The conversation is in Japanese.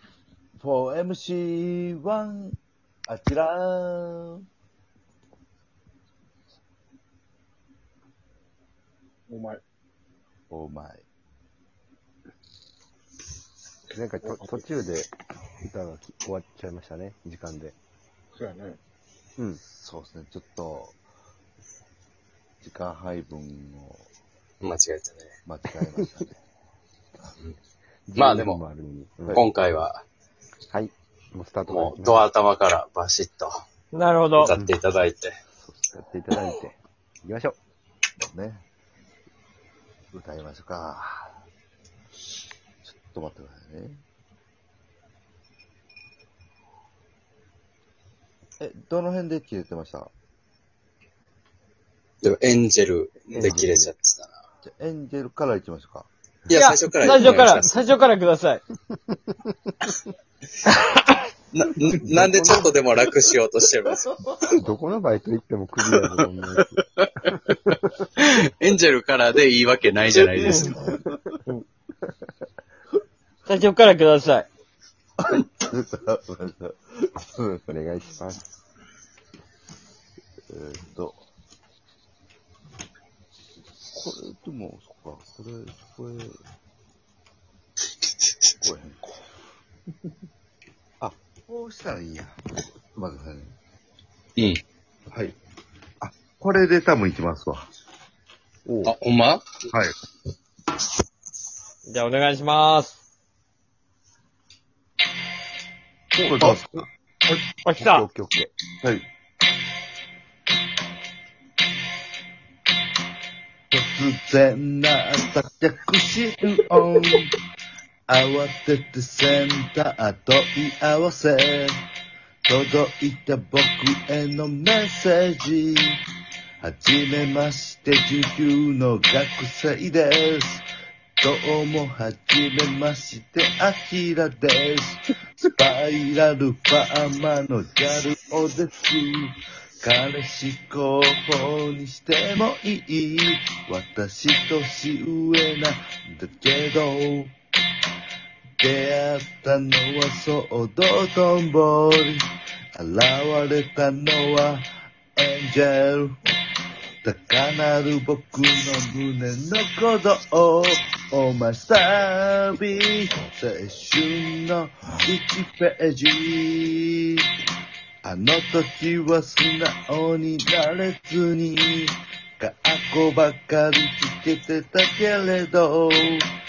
for MC1, あちらー。お前。 Oh my. なんかと途中で歌がき終わっちゃいましたね、時間で。そうやね。うん。そうですね、ちょっと、時間配分を間違えたね。間違えましたね。まあでも12分あるのにうん今回は、はい。もうスタートもう、ドア。ア頭からバシッとなるほど歌。っていただいて、やっていただいて、行きましょう。 ね。 歌いましょうか。ちょっと待ってくださいね。え、どの辺で消えてましたでもエンジェルで切れちゃってたな。じゃあエンジェルから行きましょうか。いや、最初から。最初か最ら、最初初からください。な、ななんでちょっとでも楽しようとしてるんですかどこのバイト行ってもクリアだと思うんですよ エンジェルからでいいわけないじゃないですか。最初からください。お願いします。えーっと。これ、でも、そっか、これ、これ、これへんか。あ、こうしたらいいや。待ってくださいね。うん。はい。あ、これで多分行きますわ。おうあ、ほんまはい。じゃあお願いします。これどうですかあ、来オッた。ケーオッケはい。突然な着信音。慌ててセンター問い合わせ。届いた僕へのメッセージ。はじめまして、受給の学生です。どうも、はじめまして、アキラです。スパイラルファーマーのギャルオです。彼氏候補にしてもいい。私年上なんだけど。出会ったのはそう道頓堀。現れたのはエンジェル。高鳴る僕の胸の鼓動お前サービ青春の1ページあの時は素直になれずに過去ばかりつけてたけれど